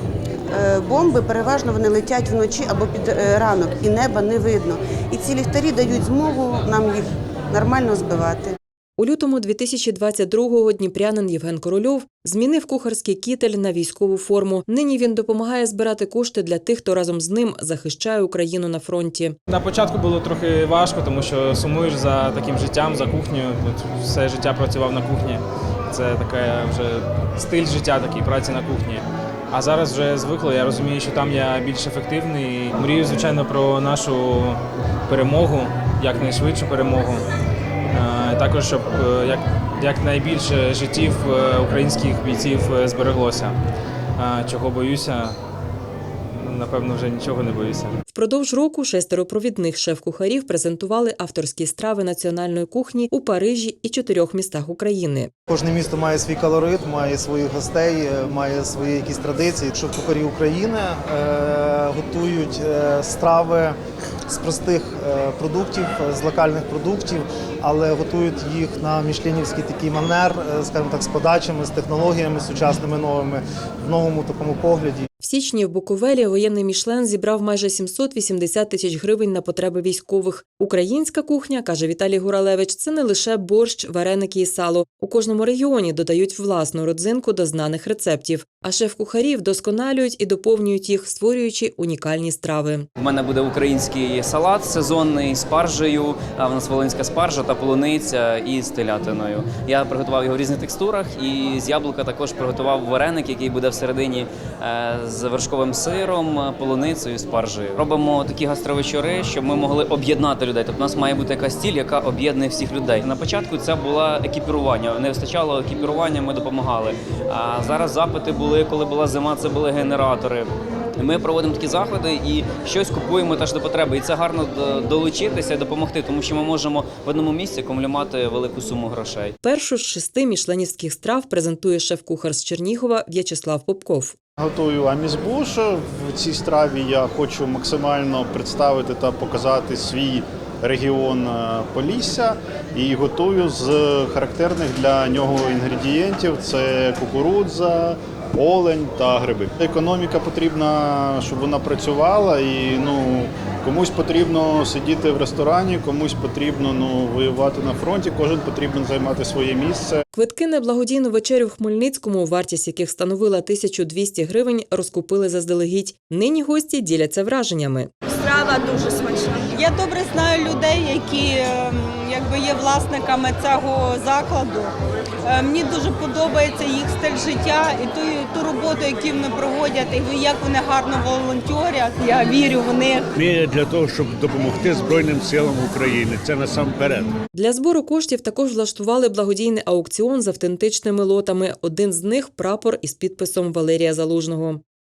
е, бомби. Переважно вони летять вночі або під ранок, і неба не видно. І ці ліхтарі дають змогу нам їх нормально збивати. У лютому 2022-го дніпрянин Євген Корольов змінив кухарський кітель на військову форму. Нині він допомагає збирати кошти для тих, хто разом з ним захищає Україну на фронті. На початку було трохи важко, тому що сумуєш за таким життям, за кухнею. От все життя працював на кухні. Це така вже стиль життя, такий праці на кухні. А зараз вже звикло, я розумію, що там я більш ефективний. Мрію, звичайно, про нашу перемогу, якнайшвидшу перемогу. Е, Також, щоб як, як, якнайбільше життів е, українських бійців е, збереглося. Е, Чого боюся, напевно, вже нічого не боюся. Впродовж року шестеро провідних шеф-кухарів презентували авторські страви національної кухні у Парижі і чотирьох містах України. Кожне місто має свій колорит, має своїх гостей, е, має свої якісь традиції. Шеф-кухарі України е, готують е, страви з простих е, продуктів, з локальних продуктів, але готують їх на мішлінівський такий манер, е, скажімо так, з подачами, з технологіями сучасними новими в новому такому погляді. В січні в Буковелі воєнний Мішлен зібрав майже 780 тисяч гривень на потреби військових. Українська кухня, каже Віталій Гуралевич, це не лише борщ, вареники і сало. У кожному регіоні додають власну родзинку до знаних рецептів. А шеф-кухарі вдосконалюють і доповнюють їх, створюючи унікальні страви. У мене буде український салат сезонний з спаржею, а в нас волинська спаржа та полуниця і з телятиною. Я приготував його в різних текстурах і з яблука також приготував вареник, який буде всередині е, з вершковим сиром, полуницею спаржею. Робимо такі гастровечори, щоб ми могли об'єднати людей. Тобто у нас має бути якась ціль, яка об'єднує всіх людей. На початку це було екіпірування. Не вистачало екіпірування, ми допомагали. А зараз запити були, коли була зима, це були генератори. Ми проводимо такі заходи і щось купуємо теж до потреби. І це гарно долучитися і допомогти, тому що ми можемо в одному місці акумулювати велику суму грошей. Першу з шести мішленівських страв презентує шеф-кухар з Чернігова В'ячеслав Попков. Готую амізбуш. В цій страві я хочу максимально представити та показати свій регіон е, Полісся і готую з характерних для нього інгредієнтів: це кукурудза, олень та гриби. Економіка потрібна, щоб вона працювала, і ну комусь потрібно сидіти в ресторані, комусь потрібно ну воювати на фронті. Кожен потрібен займати своє місце. Квитки на благодійну вечерю в Хмельницькому, вартість яких становила 1200 гривень, розкупили заздалегідь. Нині гості діляться враженнями. Страва дуже смачна. Я добре знаю людей, які ем, якби є власниками цього закладу. Е, Мені дуже подобається їх стиль життя і ту, ту роботу, яку вони проводять, і як вони гарно волонтерять. Я вірю в них. Ми для того, щоб допомогти Збройним силам України. Це насамперед. Для збору коштів також влаштували благодійний аукціон з автентичними лотами. Один з них прапор із підписом Валерія Залужного.